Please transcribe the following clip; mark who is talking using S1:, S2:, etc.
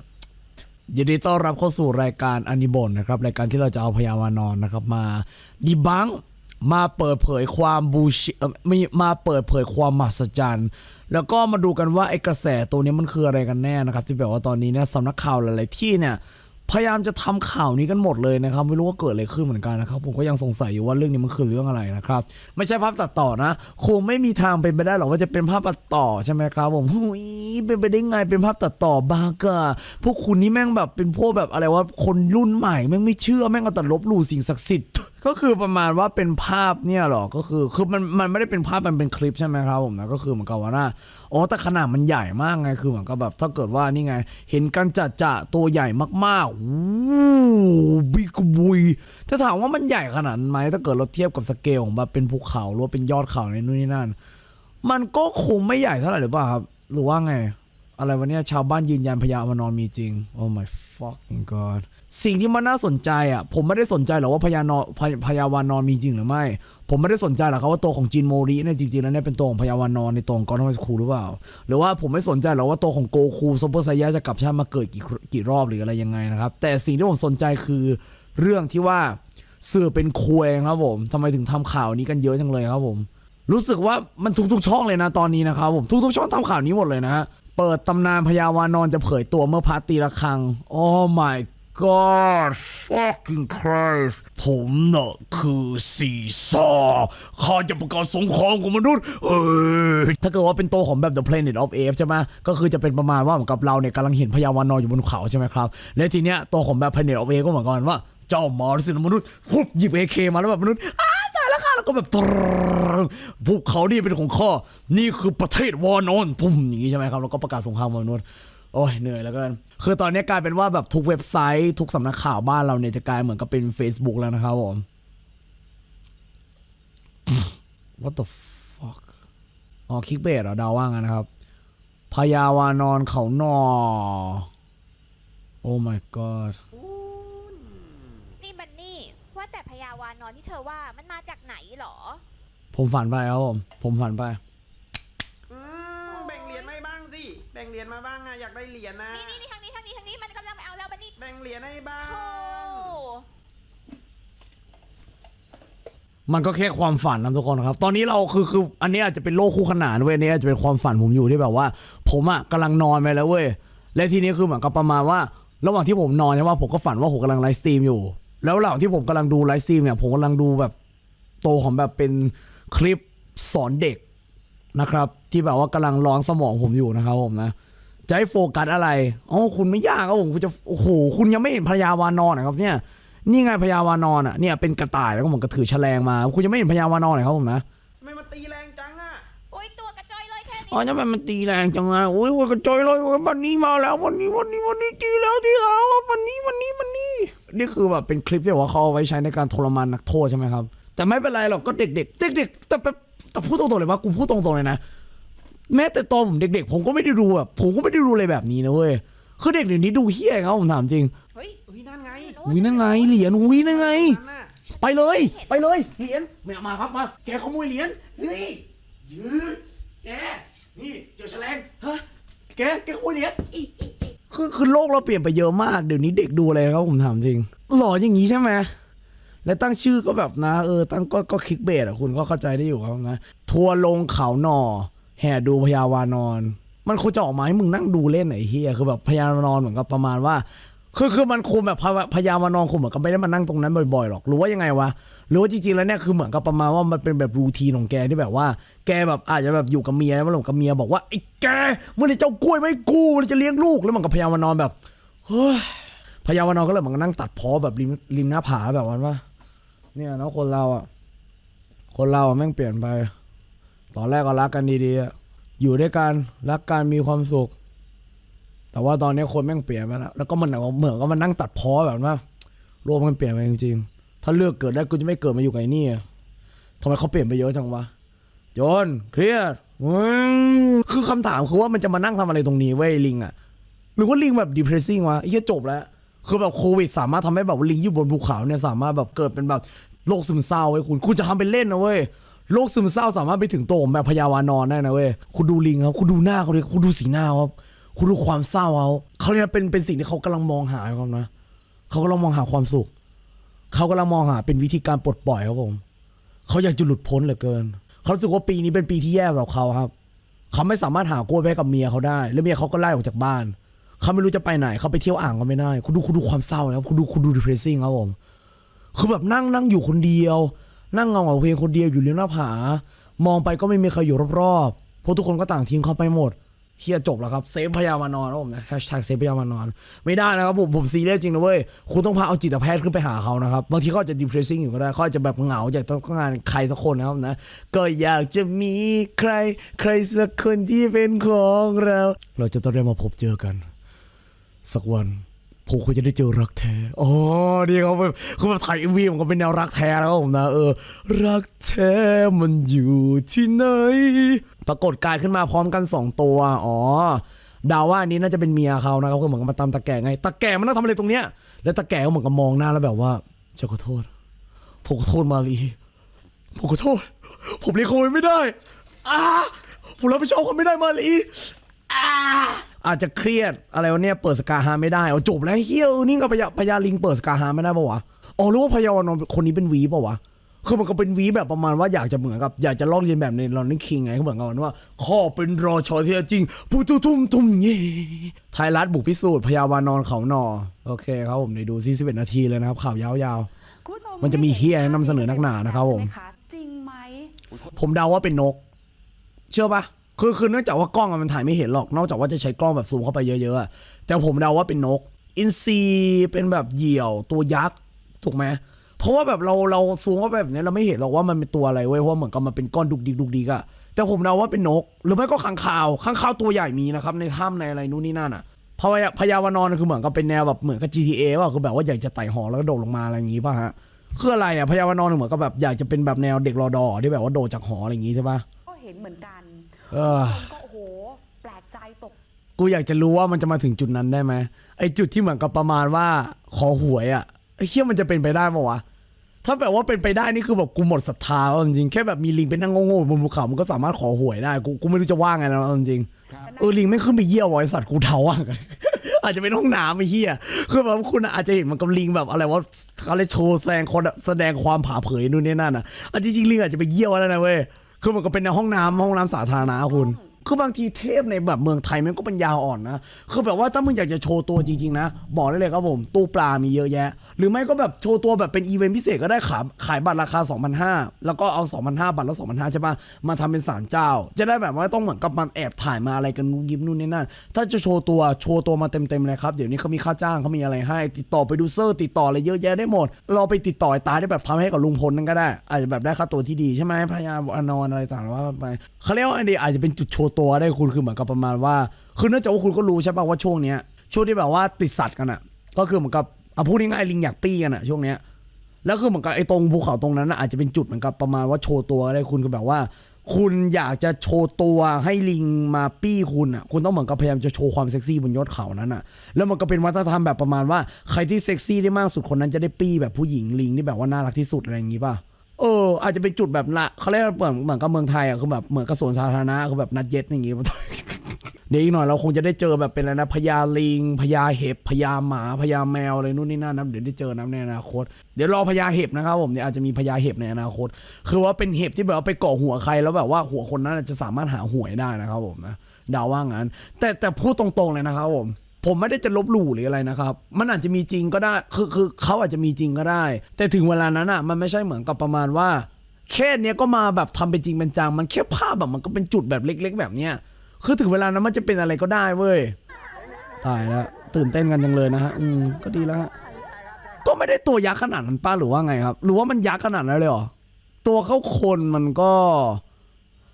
S1: ยินดีต้อนรับเข้าสู่รายการอนิบนนะครับ รายการที่เราจะเอาพยาวานอนนะครับ มาดีบัง มาเปิดเผยความบูชไม่มาเปิดเผยความมหัศจรรย์ แล้วก็มาดูกันว่าไอ้กระแสตัวนี้มันคืออะไรกันแน่นะครับ ที่แบบว่าตอนนี้เนี่ยสำนักข่าวหลาย ๆ ที่เนี่ยพยายามจะทำข่าวนี้กันหมดเลยนะครับ ไม่รู้ว่าเกิดอะไรขึ้นเหมือนกันนะครับ ผมก็ยังสงสัยอยู่ว่าเรื่องนี้มันคือเรื่องอะไรนะครับ ไม่ใช่ภาพตัดต่อนะคงไม่มีทางเป็นไปได้หรอกว่าจะเป็นภาพตัดต่อใช่ไหมครับผมหุยเป็นไปได้ไงเป็นภาพตัดต่อบากะพวกคุณนี่แม่งแบบเป็นพวกแบบอะไรว่าคนรุ่นใหม่แม่งไม่เชื่อแม่งเอาแต่ลบหลู่สิ่งศักดิ์สิทธิ์ ก็คือประมาณว่าเป็นภาพเนี่ยหรอ ก็คือ คือมัน มันไม่ได้เป็นภาพ มันเป็นคลิปใช่ไหมครับผมนะ ก็คือเหมือนกับว่าน่าอ๋อ แต่ขนาดมันใหญ่มากไง คือเหมือนกับแบบ ถ้าเกิดว่านี่ไง เห็นกันจัดจะตัวใหญ่มากๆวู้บิ๊กบุย ถ้าถามว่ามันใหญ่ขนาดไหม ถ้าเกิดเราเทียบกับสเกลของแบบเป็นภูเขาหรือว่าเป็นยอดเขาในนู่นนี่นั่น มันก็คงไม่ใหญ่เท่าไหร่หรือเปล่าครับ หรือว่าไง อะไรวะเนี่ยชาวบ้านยืนยันพญามานอนมีจริงโอ้ my fucking god สิ่งที่มันน่าสนใจอะ ผมไม่ได้สนใจหรอกว่าพญานอนพญพญาวานอนมีจริงหรือไม่ ผมไม่ได้สนใจหรอกครับว่าตัวของจินโมริเนี่ยจริงๆแล้วเนี่ยเป็นตัวของพญาวานอนในตัวของกอนทอมสคูหรือเปล่า หรือว่าผมไม่สนใจหรอกว่าตัวของโกคูซูเปอร์ไซยะจะกลับชาติมาเกิดกี่กี่รอบหรืออะไรยังไงนะครับ แต่สิ่งที่ผมสนใจคือเรื่องที่ว่าสื่อเป็นควยครับผมทำไมถึงทำข่าวนี้กันเยอะจังเลยครับผม รู้สึกว่ามันทุกๆช่องเลยนะตอนนี้นะครับผมทุกๆช่องทำข่าวนี้หมดเลยนะฮะ เปิดตำนานพญาวานอนจะเผยตัวเมื่อพัตีละครัง Oh my god fucking Christ ผมเน่ะคือซีซอข้าจะประกาศสงครามของมนุษย์เฮ้ยถ้าเกิดว่าเป็นตัวของแบบ The Planet of Apes ใช่ไหมก็คือจะเป็นประมาณว่าเหมือนกับเราเนี่ยกำลังเห็นพญาวานอนอยู่บนเขาใช่ไหมครับ และทีเนี้ยตัวของแบบ Planet of Apes ก็เหมือนกันว่า เจ้ามาสินมนุษย์ปุ๊บหยิบ AK มาแล้วแบบมนุษย์อ้า แล้วก็แบบภูเขานี่เป็นของข้อ นี่คือประเทศวานอนพุ่มอย่างนี้ใช่ไหมครับ แล้วก็ประกาศสงครามกับมนุษย์โอ้ยเหนื่อยแล้วกัน คือตอนนี้กลายเป็นว่าแบบทุกเว็บไซต์ ทุกสำนักข่าวบ้านเราเนี่ยจะกลายเหมือนกับเป็น Facebook แล้วนะครับผม What the fuck อ๋อคิกเบสเหรอดาว่างั้นนะครับพญาวานอนเขาหนอโอ้ my god
S2: นี่บันนี่ ว่าแต่ พญาวานอนที่เธอว่ามันมาจากไหนหรอ
S1: ผมฝันไปครับผมผมฝันไป
S3: อืมแบ่งเหรียญมาให้บ้างสิ แบ่งเหรียญมาบ้างอะอยากได้เหรียญนะ
S2: นี่นี่นี่ทางนี้ทางนี้ทางนี้มันกำลังไปเอาแล้วบันนี่
S3: แบ่งเหรียญให้บ้าง
S2: โธ่
S1: มันก็แค่ความฝันนะทุกคนครับ ตอนนี้เราคือคืออันนี้อาจจะเป็นโลกคู่ขนานเว้ยอันนี้อาจจะเป็นความฝันผมอยู่ที่แบบว่า ผมอะกำลังนอนไปแล้วเว้ยและทีนี้คือเหมือนกับประมาณว่า ระหว่างที่ผมนอนใช่ไหมผมก็ฝันว่าผมกำลังไลฟ์สตรีมอยู่ แล้วระหว่างที่ผมกำลังดูไลฟ์สตรีมเนี่ยผมกำลังดูแบบโตของแบบเป็นคลิปสอนเด็กนะครับ ที่แบบว่ากำลังร้อนสมองผมอยู่นะครับผมนะจะให้โฟกัสอะไรอ๋อคุณไม่ยากครับผมคุณจะโอ้โหคุณยังไม่เห็นพญาวานอนนะครับ เนี่ยนี่ไงพญาวานอนอะเนี่ยเป็นกระต่ายแล้วก็เหมือนกระถือแฉลงมา คุณยังไม่เห็นพญาวานอนเลยครับผมนะ
S3: ทำไมมันตีแรงจังอะ
S2: โอ้ยตัวกระจอยเลยแค่นี้
S1: อ๋อทำไมมันตีแรงจังอะโอ้ยวันกระจอยเลยโอ้ยวันนี้มาแล้ววันนี้วันนี้วันนี้ตีแล้วตีแล้ววันนี้วันนี้วันนี้ นี่คือแบบเป็นคลิปที่แบบว่าเขาเอาไว้ใช้ในการทรมานนักโทษใช่ไหมครับ แต่ไม่เป็นไรหรอกก็เด็ก ๆ เด็ก ๆ แต่แบบแต่พูดตรงๆเลยว่ากูพูดตรงๆเลยนะแม้แต่ตอนผมเด็ก ๆ ผมก็ไม่ได้ดูแบบผมก็ไม่ได้ดูอะไรแบบนี้นะเว้ยคือเด็กเดี๋ยวนี้ดูเฮี้ยครับผมถามจริง
S2: เฮ้ย
S3: อุ้ยนั่นไง
S1: อุ้ยนั่นไงเหรียญอุ้ยนั่นไง
S3: นั่นน่ะ
S1: ไปเลยไปเลยเหรียญเนี่ยมาครับมา แกขโมยเหรียญเฮ้ยยืดแกนี่เจอแฉลงฮะแกแกขโมยเหรียญอีอีอี คือคือโลกเราเปลี่ยนไปเยอะมาก เดี๋ยวนี้เด็กดูอะไรครับผมถามจริง หล่ออย่างนี้ใช่ไหมและตั้งชื่อก็แบบนะ เออตั้งก็ก็คลิกเบสอะคุณก็เข้าใจได้อยู่ครับนะ ทัวร์ลงเขาหน่อ แห่ดูพญาวานอน มันควรจะออกมาให้มึงนั่งดูเล่นไหนเฮียคือแบบพญาวานอนเหมือนกับประมาณว่า คือคือมันคงแบบพะพญามานอนคงเหมือนกับไม่ได้มานั่งตรงนั้นบ่อยๆหรอกหรือว่ายังไงวะหรือว่าจริงๆแล้วเนี่ยคือเหมือนกับประมาณว่ามันเป็นแบบรูทีนของแกที่แบบว่า แกแบบอาจจะแบบอยู่กับเมียแล้วหลงกับเมียบอกว่าไอ้แกเมื่อไหรจะเอากล้วยไมาให้กูมันจะเลี้ยงลูกแล้วมันกับพญามานอนแบบเฮ้ยพญามานอนก็เลยเหมือนกับนั่งตัดพอแบบริมริมหน้าผาแบบว่าว่า เนี่ยเนาะคนเราอะคนเราอะแม่งเปลี่ยนไป ตอนแรกก็รักกันดีๆอยู่ด้วยกันรักกันมีความสุข แต่ว่าตอนนี้คนแม่งเปลี่ยนไปแล้ว แล้วก็มันเหมือนกับมันนั่งตัดพ้อแบบว่าโลกมันเปลี่ยนไปจริงๆ ถ้าเลือกเกิดได้กูจะไม่เกิดมาอยู่กับไอ้นี่ทำไมเขาเปลี่ยนไปเยอะจังวะโยนเครียดคือคำถามคือว่ามันจะมานั่งทำอะไรตรงนี้เว้ยลิงอะหรือว่าลิงแบบ depressing วะไอ้เหี้ยจบแล้ว คือแบบโควิด สามารถทำให้แบบลิงอยู่บนภูเขาเนี่ยสามารถแบบเกิดเป็นแบบโรคซึมเศร้าเว้ยคุณคุณจะทำเป็นเล่นนะเว้ยโรคซึมเศร้าสามารถไปถึงโตผมแบบพยาวานอนได้นะเว้ยคุณดูลิงครับคุณดูหน้าเขาดิคุณดูสีหน้าครับ คุณดูความเศร้าเขาเขาเนี่ยเป็นเป็นสิ่งที่เขากำลังมองหาครับนะเขากำลังมองหาความสุข เขากำลังมองหาเป็นวิธีการปลดปล่อยครับผมเขาอยากจะหลุดพ้นเหลือเกิน เขารู้สึกว่าปีนี้เป็นปีที่แย่สำหรับเขาครับ เขาไม่สามารถหากล้วยไม้กับเมียเขาได้ แล้วเมียเขาก็ไล่ออกจากบ้าน เขาไม่รู้จะไปไหน เขาไปเที่ยวอ่างก็ไม่ได้ คุณดูคุณดูความเศร้านะครับ คุณดูคุณดู depressing ครับผม คือแบบนั่งนั่งอยู่คนเดียว นั่งเงาเอาเพลงคนเดียวอยู่ริมหน้าผา มองไปก็ไม่มีใครอยู่รอบๆ เพราะทุกคนก็ต่างทิ้งเขาไปหมด เฮียจบแล้วครับเซฟพยามานอนครับผมนะแฮชแท็กเซฟพยามานอน ไม่ได้นะครับผมผมซีเรียสจริงนะเว้ยคุณต้องพาเอาจิตแพทย์ขึ้นไปหาเขานะครับบางทีเขาจะ depressing อยู่ก็ได้เขาจะแบบเหงาอยากต้องการใครสักคนนะครับนะก็อยากจะมีใครใครสักคนที่เป็นของเรา เราจะต้องได้มาพบเจอกัน สักวัน ผมคงจะได้เจอรักแท้อ๋อนี่เขาแบบคือแบบถ่ายเอ็มวีมันก็เป็นแนวรักแท้แล้วผมนะเออ รักแท้มันอยู่ที่ไหน ปรากฏกายขึ้นมาพร้อมกันสองตัว อ๋อดาว่าอันนี้น่าจะเป็นเมียเขานะครับก็เหมือนกับมาตามตะแก่ไง ตะแก่มันต้องทำอะไรตรงเนี้ย แล้วตะแก่ก็เหมือนกับมองหน้าแล้วแบบว่าจะขอโทษ ผมขอโทษมาลี ผมขอโทษ ผมเลี้ยไม่ได้ อ่าผมรับผิดชอบเขาไม่ได้มาลีอา จจะเครียดอะไรวะเนี่ยเปิดสกาฮาไม่ได้เอาจบแล้วเฮียเออนี่ก็พญาพญาลิงเปิดสกาฮาไม่ได้ปะวะอ๋อรู้ว่าพญาวานอนคนนี้เป็นวีปะวะคือมันก็เป็นวีแบบประมาณว่าอยากจะเหมือนกับ อยากจะลอกเลียนแบบในลอนนี่คิงไงเขาเหมือนกันว่า ข้อเป็นรอชอที่แท้จริง ผู้ตุ้มตุ้มตุ้มเย่ไทยรัฐบุกพิสูจน์พญาวานอนเขาหนอ โอเคครับผมเดี๋ยวดูซีสิบเอ็ดนาทีเลยนะครับ ข่าวยาว
S4: คุณผู้ชม
S1: มันจะมีเหี้ยนำเสนอนักหนานะครับผม
S4: ใช่ไหจริงไหม
S1: ๆผมเดาว่าเป็นนก เชื่อปะ คือคือเนื่องจากว่ากล้องอะมันถ่ายไม่เห็นหรอก นอกจากว่าจะใช้กล้องแบบซูมเข้าไปเยอะๆอะแต่ผมเดาว่าเป็นนก อินซีเป็นแบบเหยี่ยวตัวยักษ์ถูกไหมเพราะว่าแบบเราเราซูมเข้าไปแบบนี้เราไม่เห็นหรอกว่ามันเป็นตัวอะไรเว้ยเพราะเหมือนกับมันเป็นก้อนดุกดิกดุกดิกอะแต่ผมเดาว่าเป็นนก หรือไม่ก็ขังคาวขังคาวตัวใหญ่มีนะครับในถ้ำในอะไรนู่นนี่นั่นอะพญาพญาวนอนคือเหมือนกับเป็นแนวแบบเหมือนกับ GTA ว่ะคือแบบว่าอยากจะไต่หอแล้วก็โดดลงมาอะไรอย่างงี้ป่ะฮะคืออะไรอะพญาวนอนเหมือนกับแบบอยากจะเป็นแบบแนวเด็กรอดอที่แบบว่าโดดจากหออะไรอย่างงี้ใช่ป่ะ
S4: ก็เห็นเหมือนกัน
S1: เออ
S4: คนก็โอ้โห แปลกใจตก
S1: กูอยากจะรู้ว่ามันจะมาถึงจุดนั้นได้ไหมไอจุดที่เหมือนกับประมาณว่าขอหวยอะไอเชี่ยมันจะเป็นไปได้ปะวะถ้าแบบว่าเป็นไปได้นี่คือแบบกูหมดศรัทธาเอาจริงๆแค่แบบมีลิงเป็นนั่งโง่ๆบนภูเขามันก็สามารถขอหวยได้กูกูไม่รู้จะว่าไงแล้วเอาจริงๆเออลิงไม่ขึ้นไปเยี่ยวไอสัตว์กูเดาว่ากันอาจจะเป็นห้องน้ำไอ้เหี้ยคือแบบคุณอาจจะเห็นมันกับลิงแบบอะไรว่าเขาเลยโชว์แสดงคนแสดงความผาเผยนู่นนี่นั่นอะอะจริงๆลิงอาจจะไปเยี่ยวแล้วนะเว้ย คือมันก็เป็นในห้องน้ำห้องน้ำสาธารณะคุณ คือบางทีเทพในแบบเมืองไทยมันก็เป็นยาวอ่อนนะ คือแบบว่าถ้ามึงอยากจะโชว์ตัวจริงๆนะ บอกได้เลยครับผม ตู้ปลามีเยอะแยะ หรือไม่ก็แบบโชว์ตัวแบบเป็นอีเวนต์พิเศษก็ได้ขายขายบัตรราคา 2,500 แล้วก็เอา 2,500บัตรละ2,500 ใช่ปะมาทำเป็นสารเจ้า จะได้แบบว่าต้องเหมือนกับมันแอบถ่ายมาอะไรกันงุ้ยิ้มนู่นนี่นั่น ถ้าจะโชว์ตัวโชว์ตัวมาเต็มๆเลยครับ เดี๋ยวนี้เขามีค่าจ้างเขามีอะไรให้ ติดต่อไปดูเซอร์ติดต่ออะไรเยอะแยะได้หมด เราไปติดต่อตาได้แบบทำให้กับลุงพลนั่นก็ได้ อาจจะแบบได้ค่าตัวที่ดีใช่ไหมพยานอนอะไรต่างๆว่าไปเขาเรียกว่าอันนี้อาจจะเป็นจุดโชว์ตัวได้คุณคือเหมือนกับประมาณว่า คือเนื่องจากว่าคุณก็รู้ใช่ป่ะว่าช่วงเนี้ยช่วงที่แบบว่าติดสัตว์กันอะ ก็คือเหมือนกับเอาพูดง่ายๆลิงอยากปี้กันอะช่วงเนี้ยแล้วคือเหมือนกับไอ้ตรงภูเขาตรงนั้นน่ะอาจจะเป็นจุดเหมือนกับประมาณว่าโชว์ตัวก็ได้คุณก็แบบว่า คุณอยากจะโชว์ตัวให้ลิงมาปี้คุณอะคุณต้องเหมือนกับพยายามจะโชว์ความเซ็กซี่บนยอดเขานั้นอะแล้วมันก็เป็นวัฒนธรรมแบบประมาณว่าใครที่เซ็กซี่ได้มากสุดคนนั้นจะได้ปี้แบบผู้หญิงลิงที่แบบว่าน่ารักที่สุดอะไรอย่างงี้ป่ะ เอออาจจะเป็นจุดแบบละเขาเรียกเหมือนเหมือนกับเมืองไทยอะคือแบบเหมือนกับสวนสาธารณะคือแบบนัดเย็ดอย่างงี้ เดี๋ยวอีกหน่อยเราคงจะได้เจอแบบเป็นอะไรนะพญาลิงพญาเห็บพญาหมาพญาแมวอะไรนู่นนี่นั่นนะเดี๋ยวได้เจอนะในอนาคตเดี๋ยวรอพญาเห็บนะครับผมเดี๋ยวอาจจะมีพญาเห็บในอนาคต คือว่าเป็นเห็บที่แบบว่าไปเกาะหัวใครแล้วแบบว่าหัวคนนั้นจะสามารถหาหวยได้นะครับผมนะเดาว่างั้น แต่แต่พูดตรงๆเลยนะครับผม ผมไม่ได้จะลบหลู่หรืออะไรนะครับ มันอาจจะมีจริงก็ได้ คือคือเขาอาจจะมีจริงก็ได้ แต่ถึงเวลานั้นอะ มันไม่ใช่เหมือนกับประมาณว่าแค่เนี้ยก็มาแบบทำเป็นจริงเป็นจัง มันแค่ภาพแบบมันก็เป็นจุดแบบเล็ก ๆ แบบเนี้ย คือถึงเวลานั้นมันจะเป็นอะไรก็ได้เว้ย ตายแล้วตื่นเต้นกันจังเลยนะฮะ อืม ก็ดีแล้วฮะ ก็ไม่ได้ตัวยักษ์ขนาดนั้นป้าหรือว่าไงครับ หรือว่ามันยักษ์ขนาดนั้นเลยเหรอ ตัวเขาคนมันก็